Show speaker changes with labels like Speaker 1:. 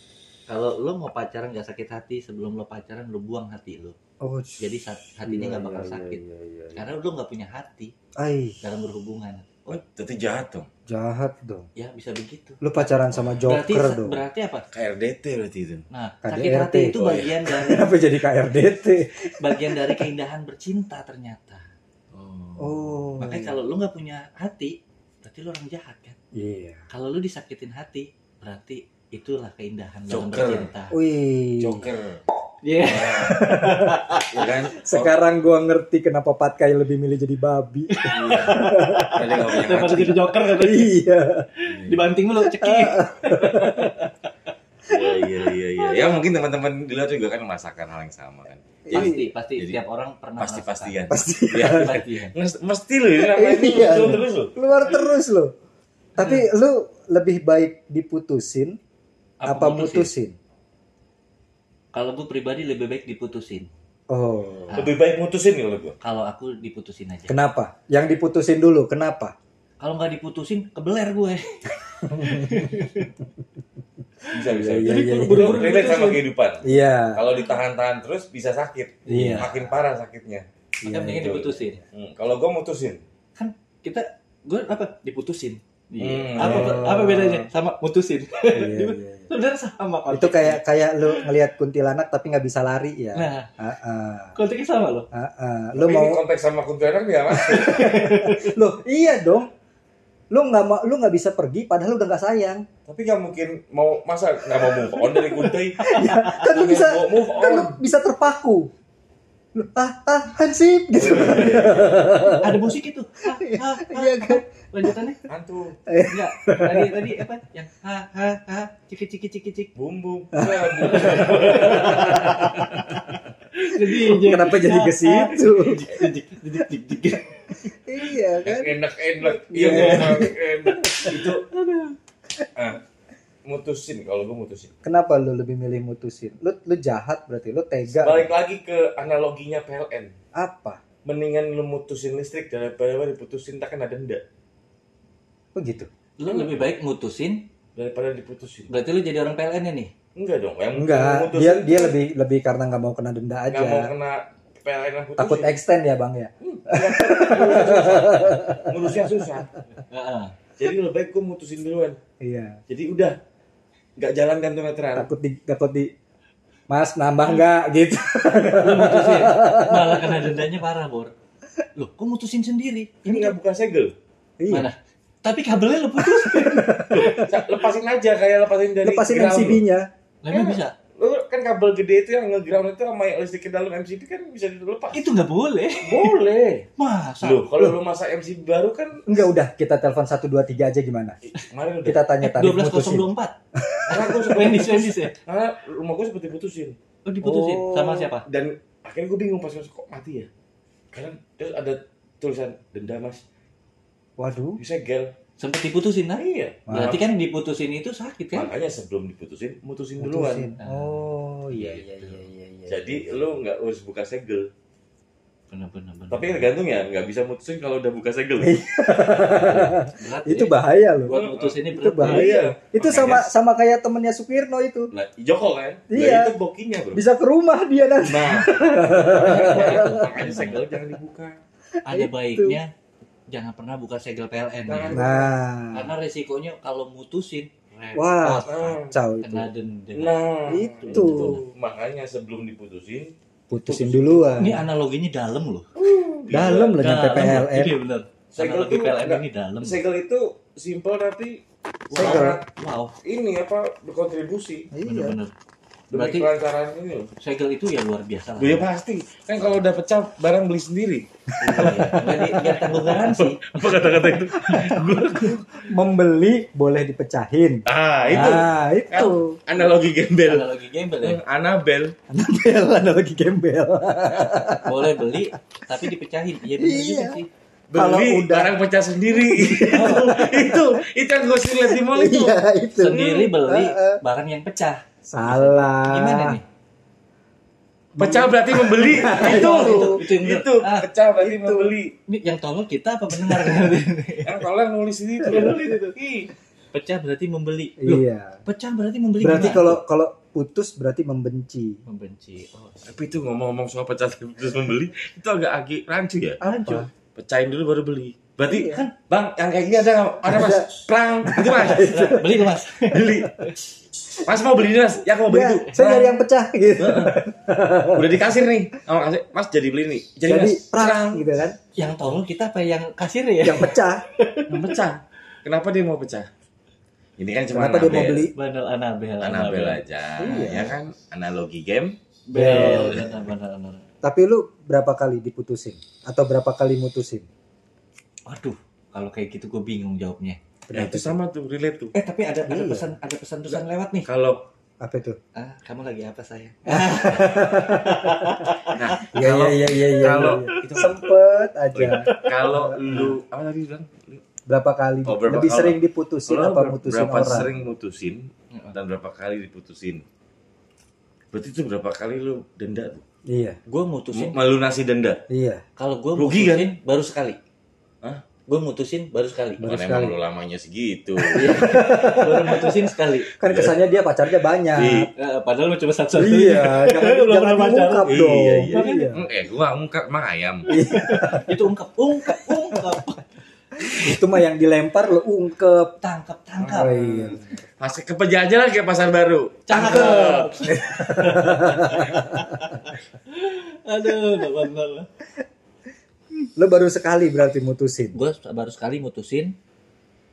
Speaker 1: kalau lo mau pacaran gak sakit hati sebelum lo pacaran lo buang hati lo
Speaker 2: Oh,
Speaker 1: jadi hatinya nggak bakal
Speaker 2: iya,
Speaker 1: sakit
Speaker 2: iya, iya, iya.
Speaker 1: karena lo nggak punya hati
Speaker 2: Ai,
Speaker 1: dalam berhubungan oh
Speaker 3: Itu jahat dong.
Speaker 2: jahat dong.
Speaker 1: ya bisa begitu
Speaker 2: Lu pacaran sama
Speaker 1: berarti
Speaker 2: Joker dong.
Speaker 1: berarti apa
Speaker 3: KRDT berarti itu.
Speaker 1: nah
Speaker 2: KDRT.
Speaker 1: sakit hati itu
Speaker 3: Oh, iya.
Speaker 1: bagian dari
Speaker 2: Kenapa jadi KRDT?
Speaker 1: bagian dari keindahan bercinta ternyata
Speaker 3: Oh.
Speaker 2: Oh.
Speaker 1: makanya kalau lo nggak punya hati berarti lo orang jahat kan
Speaker 2: Iya.
Speaker 1: kalau lo disakitin hati berarti itulah keindahan dalam
Speaker 3: Joker.
Speaker 1: bercinta
Speaker 2: Wih.
Speaker 3: Joker.
Speaker 1: Iya.
Speaker 3: Ya kan?
Speaker 2: Sekarang gua ngerti kenapa Patkai lebih milih jadi babi.
Speaker 3: Iya. Punya
Speaker 1: daripada jadi joker kan
Speaker 2: iya.
Speaker 1: dibanting mulu cekik
Speaker 3: Iya iya iya iya. Ya mungkin teman-teman di luar juga kan merasakan hal yang sama kan.
Speaker 1: pasti pasti
Speaker 3: Jadi-
Speaker 1: setiap orang pernah
Speaker 3: Pasti pastikan.
Speaker 2: Pasti.
Speaker 3: Ya.
Speaker 1: pasti ya.
Speaker 3: Mes- Mesti loh ini
Speaker 2: Iya.
Speaker 3: muncul terus loh.
Speaker 2: Keluar terus loh. Tapi lu lebih baik diputusin apa, mutusin?
Speaker 1: Kalau gue pribadi lebih baik diputusin
Speaker 2: Oh.
Speaker 3: Lebih baik mutusin kalau gue.
Speaker 1: kalau aku diputusin aja
Speaker 2: Kenapa? Yang diputusin dulu, kenapa?
Speaker 1: kalau nggak diputusin kebeler gue
Speaker 3: Bisa bisa.
Speaker 2: Iya,
Speaker 3: Jadi
Speaker 2: iya, iya.
Speaker 3: buru-buru relate sama kehidupan.
Speaker 2: Iya.
Speaker 3: Kalau ditahan-tahan terus bisa sakit.
Speaker 2: Iya.
Speaker 3: Makin parah sakitnya.
Speaker 2: Iya,
Speaker 1: kan pengen
Speaker 3: betul.
Speaker 1: diputusin
Speaker 3: Hmm, Kalau gue mutusin.
Speaker 1: kan kita gue apa diputusin
Speaker 3: Hmm.
Speaker 1: apa
Speaker 2: Oh.
Speaker 1: apa bedanya sama mutusin
Speaker 2: Iya, iya, iya.
Speaker 1: sebenarnya sama konteksnya.
Speaker 2: Itu kayak kayak lu ngelihat kuntilanak tapi nggak bisa lari ya.
Speaker 1: nah
Speaker 2: Heeh.
Speaker 1: konteksnya sama loh
Speaker 2: Heeh. Lu
Speaker 3: Tapi
Speaker 2: mau
Speaker 3: ini konteks sama kuntilanak nggak masuk.
Speaker 2: Loh, iya dong. Lu nggak mau lu nggak bisa pergi padahal lu udah nggak sayang.
Speaker 3: Tapi nggak mungkin mau masa nggak mau move on dari kunti.
Speaker 2: Ya, kan lu bisa
Speaker 3: Mau move
Speaker 2: kan lu bisa terpaku. Ah, ah, hansip gitu.
Speaker 1: ada musik itu Ah, ah, ah,
Speaker 2: Iya kan?
Speaker 1: lanjutannya
Speaker 3: Hantu.
Speaker 1: enggak tadi tadi apa yang ha ha ha ciki ciki ciki ciki
Speaker 3: Bumbu.
Speaker 1: jadi
Speaker 2: Kenapa jadi ke situ? iya kan?
Speaker 3: enak enak. Iya
Speaker 2: Iya.
Speaker 3: enak enak. Itu. Mutusin kalau gue mutusin.
Speaker 2: Kenapa lu lebih milih mutusin? Lu lu jahat berarti lu tega.
Speaker 3: Balik lagi ke analoginya PLN.
Speaker 2: Apa?
Speaker 3: Mendingan lu mutusin listrik daripada diputusin tak kena denda.
Speaker 2: Begitu.
Speaker 1: lu lebih baik mutusin
Speaker 3: Daripada diputusin.
Speaker 1: berarti lu jadi orang PLN ya nih
Speaker 3: Enggak dong. Yang
Speaker 2: Enggak, dia
Speaker 3: itu
Speaker 2: dia lebih lebih karena nggak mau kena denda
Speaker 3: nggak mau
Speaker 2: aja.
Speaker 3: kena PLN yang putusin.
Speaker 2: Takut extend ya, Bang ya.
Speaker 3: Ngurusnya susah.
Speaker 1: Heeh.
Speaker 3: Jadi lebih baik gue mutusin duluan.
Speaker 2: Iya.
Speaker 3: Jadi udah nggak jalan gantung meteran.
Speaker 2: Takut di takut di Mas nambah nggak gitu.
Speaker 1: lu mutusin malah kena dendanya parah bor Loh, kok mutusin sendiri?
Speaker 3: Ini nggak buka segel.
Speaker 2: Iya.
Speaker 1: Mana? Tapi kabelnya lu putus.
Speaker 3: Lepasin aja kayak lepasin dari
Speaker 2: Lepasin
Speaker 3: lu.
Speaker 2: MCB-nya.
Speaker 1: Lah emang bisa.
Speaker 3: Lu kan kabel gede itu yang nge-ground itu sama yang listrik ke dalam MCB kan bisa dilepas.
Speaker 1: Itu nggak boleh.
Speaker 3: Boleh.
Speaker 1: Masa?
Speaker 3: Loh, kalau lu masa MCB baru kan
Speaker 2: Enggak udah, kita telepon 123 aja gimana?
Speaker 3: kemarin udah.
Speaker 2: Kita tanya tadi
Speaker 1: 12024.
Speaker 3: Karena gue sempat
Speaker 1: Wendy's, Wendy's ya.
Speaker 3: karena rumah gue seperti putusin.
Speaker 1: Oh, diputusin
Speaker 2: Oh.
Speaker 1: sama siapa?
Speaker 3: Dan akhirnya gue bingung pas masuk kok mati ya. Karena terus ada tulisan denda mas
Speaker 2: Waduh.
Speaker 3: disegel.
Speaker 1: Sempet diputusin nah?
Speaker 3: Iya.
Speaker 1: Berarti kan diputusin itu sakit kan?
Speaker 3: Makanya sebelum diputusin, mutusin duluan.
Speaker 2: Mutusin. Oh, iya iya iya iya iya.
Speaker 3: Jadi lu nggak harus buka segel.
Speaker 1: Benar benar benar.
Speaker 3: Tapi tergantung ya, nggak bisa mutusin kalau udah buka segel.
Speaker 1: berat
Speaker 2: itu
Speaker 1: ya.
Speaker 2: bahaya loh.
Speaker 1: buat mutus ini
Speaker 2: Itu
Speaker 1: berat. ya.
Speaker 2: bahaya.
Speaker 3: Iya.
Speaker 2: Itu
Speaker 3: Makanya-
Speaker 2: sama sama kayak temennya Sukirno itu.
Speaker 3: Nah, Joko kan?
Speaker 2: Iya.
Speaker 3: Nah, itu bokinya bro.
Speaker 2: Bisa ke rumah dia nanti.
Speaker 3: Nah, makanya segel jangan dibuka.
Speaker 1: Ada
Speaker 2: Itu.
Speaker 1: baiknya jangan pernah buka segel PLN. ya.
Speaker 3: Jangan.
Speaker 2: Nah,
Speaker 1: Karena resikonya kalau mutusin repot,
Speaker 2: Wah.
Speaker 3: Nah,
Speaker 2: kacau itu.
Speaker 1: kena denda.
Speaker 3: nah
Speaker 2: Itu.
Speaker 3: Makanya sebelum diputusin,
Speaker 2: Putusin duluan.
Speaker 1: Ini analoginya dalam loh.
Speaker 2: Dalam lah nyampe. PLN.
Speaker 1: Iya benar.
Speaker 3: Segel
Speaker 1: Analogi
Speaker 3: tuh
Speaker 1: PLN
Speaker 3: enggak.
Speaker 1: ini dalam.
Speaker 3: Segel itu simple tapi
Speaker 2: Segel.
Speaker 3: sangat
Speaker 1: Wow,
Speaker 3: ini apa berkontribusi
Speaker 2: Iya.
Speaker 1: bener-bener. Berarti
Speaker 3: kelancaran ini loh.
Speaker 1: segel itu ya luar biasa lah.
Speaker 3: Ya pasti. Kan kalau udah pecah barang beli sendiri.
Speaker 1: Iya, nggak tanggung garansi.
Speaker 3: Apa kata-kata itu?
Speaker 2: Membeli boleh dipecahin.
Speaker 3: ah, itu.
Speaker 2: Ah, itu.
Speaker 3: Analogi gembel.
Speaker 1: Analogi gembel ya.
Speaker 3: Anabel.
Speaker 2: Anabel, analogi gembel.
Speaker 1: Boleh beli tapi dipecahin. Iya bener
Speaker 2: Iya.
Speaker 1: juga sih.
Speaker 2: Kalau
Speaker 3: Beli
Speaker 2: udah-
Speaker 3: barang pecah sendiri. itu itu yang gue sering lihat di mall itu.
Speaker 2: Iya, itu.
Speaker 1: Sendiri beli
Speaker 2: Heeh.
Speaker 1: barang yang pecah.
Speaker 2: Salah.
Speaker 1: Gimana nih?
Speaker 3: Pecah berarti membeli. itu.
Speaker 1: itu, itu.
Speaker 3: Itu
Speaker 1: Ah.
Speaker 3: pecah berarti membeli.
Speaker 1: Ini yang tolong kita apa pendengar?
Speaker 3: Kan kalau yang nulis ini itu. Ih,
Speaker 1: pecah berarti membeli. Loh,
Speaker 2: Iya.
Speaker 1: pecah berarti membeli.
Speaker 2: Berarti kalau kalau putus berarti membenci.
Speaker 1: membenci. Oh,
Speaker 3: Tapi itu ngomong-ngomong soal pecah terus membeli itu agak agak rancu ya.
Speaker 1: Lanjut.
Speaker 3: Pecahin dulu baru beli. Berarti
Speaker 2: Iya.
Speaker 3: kan bang yang kayak gini ada nggak? Ada mas.
Speaker 2: Ada.
Speaker 3: Prang itu mas.
Speaker 1: Beli tuh mas.
Speaker 3: beli. Mas mau beli ini, mas. Ya aku mau beli
Speaker 2: Ya,
Speaker 3: itu.
Speaker 2: saya nyari yang pecah gitu.
Speaker 3: Udah dikasir nih. Sama kasih. Mas jadi beli nih. Jadi,
Speaker 2: Jadi
Speaker 3: mas.
Speaker 2: perang gitu kan.
Speaker 1: Yang tolong kita apa yang kasir ya?
Speaker 2: Yang pecah.
Speaker 3: Yang pecah. Kenapa dia mau pecah? Ini kan cuma
Speaker 2: Kenapa dia mau beli?
Speaker 1: Bandel Anabel.
Speaker 3: Anabel aja.
Speaker 2: Iya.
Speaker 3: Ya kan analogi game.
Speaker 1: Bel. Benar.
Speaker 2: Tapi lu berapa kali diputusin? Atau berapa kali mutusin?
Speaker 1: Waduh, kalau kayak gitu gue bingung jawabnya.
Speaker 3: Ya, itu sama tuh relate tuh.
Speaker 1: Eh tapi ada ada
Speaker 2: Iya.
Speaker 1: pesan ada pesan-pesan lewat nih.
Speaker 3: Kalau
Speaker 2: Apa itu?
Speaker 1: Ah, kamu lagi apa sayang?
Speaker 3: nah
Speaker 2: Iya
Speaker 3: kalau
Speaker 2: iya iya iya.
Speaker 3: kalau
Speaker 2: iya.
Speaker 3: itu
Speaker 2: sempet aja.
Speaker 3: kalau lu apa tadi bilang?
Speaker 2: Berapa kali?
Speaker 3: Oh, berapa
Speaker 2: lebih
Speaker 3: kali?
Speaker 2: sering diputusin
Speaker 3: Kalau
Speaker 2: apa
Speaker 3: ber-
Speaker 2: mutusin
Speaker 3: berapa
Speaker 2: orang?
Speaker 3: sering mutusin dan berapa kali diputusin? Berarti itu berapa kali lu denda tuh?
Speaker 2: Iya,
Speaker 1: Gue mutusin
Speaker 3: Melunasi denda.
Speaker 2: iya.
Speaker 1: kalau gue
Speaker 3: Rugi,
Speaker 1: mutusin baru sekali. Gue mutusin baru sekali.
Speaker 2: Baru
Speaker 3: Bukan
Speaker 2: sekali.
Speaker 3: emang lu lamanya segitu.
Speaker 1: baru mutusin sekali.
Speaker 2: Kan kesannya dia pacarnya banyak.
Speaker 3: Iya.
Speaker 1: Eh, padahal lu cuma satu
Speaker 2: Iya, jangan
Speaker 1: Lu
Speaker 2: jangan diungkap
Speaker 3: Iya,
Speaker 2: dong.
Speaker 3: iya,
Speaker 2: Iya.
Speaker 3: Eh, gua ngungkap emang ayam.
Speaker 1: Itu ungkap, ungkap, ungkap.
Speaker 2: Itu mah yang dilempar lo ungkep.
Speaker 1: Tangkap, tangkap.
Speaker 2: Oh, iya.
Speaker 3: Masih ke penjajahan kayak pasar baru.
Speaker 1: Cakep. Aduh, gak bener.
Speaker 2: Lo baru sekali berarti mutusin.
Speaker 1: Gue baru sekali mutusin